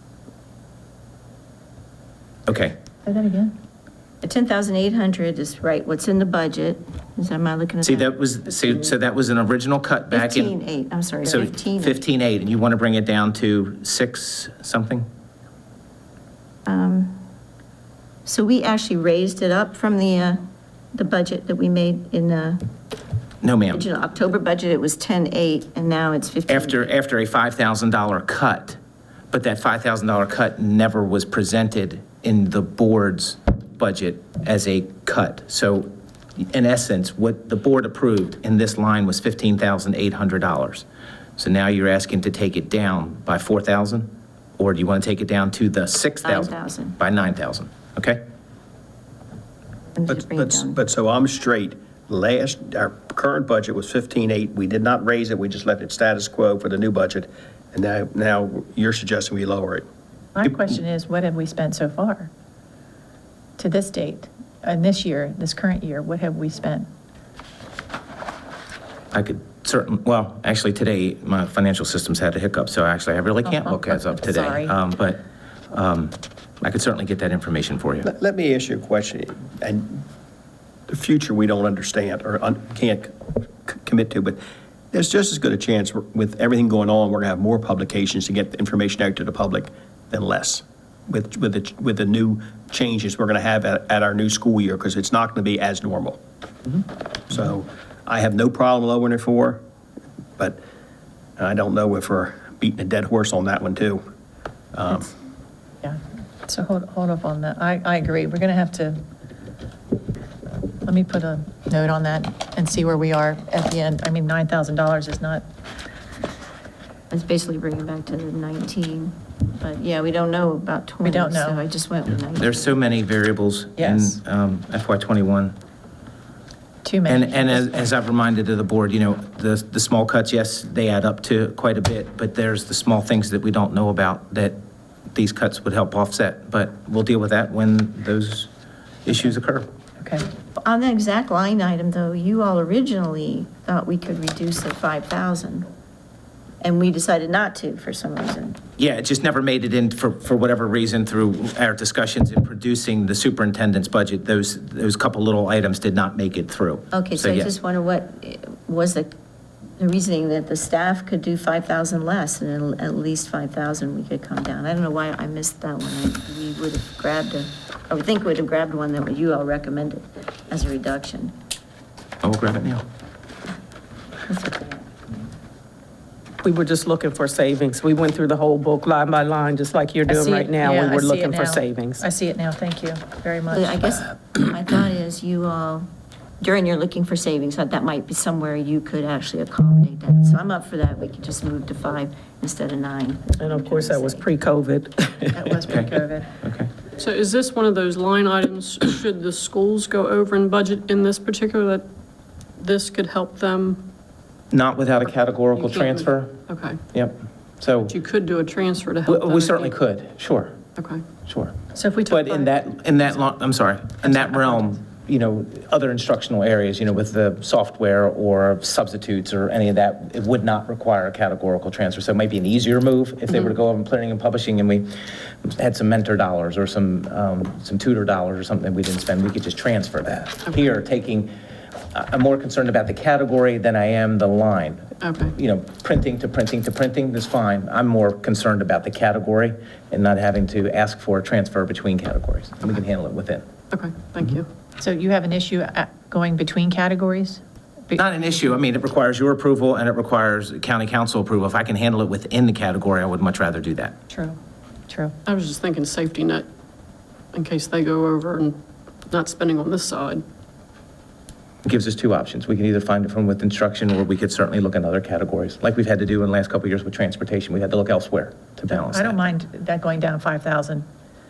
Okay. Say that again? The 10,800 is right, what's in the budget, is, am I looking at that? See, that was, so, so that was an original cut back in. 15,800, I'm sorry, So 15. 15.8, and you want to bring it down to 6 something? So we actually raised it up from the, uh, the budget that we made in the No, ma'am. original October budget, it was 10,800, and now it's 15. After, after a $5,000 cut, but that $5,000 cut never was presented in the board's budget as a cut. So in essence, what the board approved in this line was $15,800. So now you're asking to take it down by 4,000? Or do you want to take it down to the 6,000? 9,000. By 9,000, okay? And just But, bring it but, down. but so I'm straight. Last, our current budget was 15.8. We did not raise it. We just left it status quo for the new budget. And now, now you're suggesting we lower it. My question is, what have we spent so far? To this date, and this year, this current year, what have we spent? I could certain, well, actually, today, my financial systems had a hiccup, so actually, I really can't look as of today. Sorry. Um, But um, I could certainly get that information for you. Let, let me ask you a question, and the future we don't understand or un- can't c- commit to, but there's just as good a chance with everything going on, we're gonna have more publications to get the information out to the public than less with, with the, with the new changes we're gonna have at, at our new school year, because it's not gonna be as normal. So I have no problem lowering it for, but I don't know if we're beating a dead horse on that one, too. Yeah, so hold, hold up on that. I, I agree, we're going to have to, let me put a note on that and see where we are at the end. I mean, $9,000 is not, It's basically bringing back to the 19, but yeah, we don't know about 20. don't know. So I just went with 19. There's so many variables in um, Yes. FY '21. too many. And, and as, as I've reminded of the board, you know, the, the small cuts, yes, they add up to quite a bit, but there's the small things that we don't know about that these cuts would help offset. But we'll deal with that when those issues occur. Okay, On the exact line item, though, you all originally thought we could reduce it 5,000, and we decided not to for some reason. Yeah, it just never made it in for, for whatever reason through our discussions in producing the superintendent's budget. Those, those couple little items did not make it through. Okay, so I yeah. just wonder what eh, was the the reasoning that the staff could do 5,000 less, and at at least 5,000 we could come down. I don't know why I missed that one. I- We would have grabbed a, I would think we would have grabbed one that you all recommended as a reduction. I will grab it now. That's okay. We were just looking for savings. We went through the whole book line by line, just like you're I doing see it- right now. yeah, We I were see it looking now. for savings. I see it now, thank you very much. But I guess my thought is you all, during your looking for savings, that that might be somewhere you could actually accommodate that. So I'm up for that. We could just move to five instead of nine. And of course, that was pre-COVID. That was pre-COVID. Okay. So is this one of those line items, should the schools go over in budget in this particular, that this could help them? Not without a categorical You can't- transfer? Okay, Yep. So you could do a transfer to we help them. we if certainly they- could, sure, Okay. sure. So if we took. But in that, in that, lo- I'm sorry, in that realm, you know, other instructional areas, you know, with the software or substitutes or any of that, it would not require a categorical transfer. So it might be an easier move if they were to go over and planning and publishing and we had some mentor dollars or some, um, some tutor dollars or something we didn't spend, we could just transfer that. Here, taking, I- I'm more concerned about the category than I am the line. Okay. You know, printing to printing to printing is fine. I'm more concerned about the category and not having to ask for a transfer between categories. And we can handle it within. Okay, Mm-hmm. thank you. So you have an issue uh, going between categories? Be- Not an issue. I mean, it requires your approval and it requires county council approval. If I can handle it within the category, I would much rather do that. True, true. I was just thinking safety net, in case they go over and not spending on this side. It gives us two options. We can either find it from with instruction or we could certainly look in other categories, like we've had to do in the last couple of years with transportation. We had to look elsewhere to balance I don't that. mind that going down 5,000,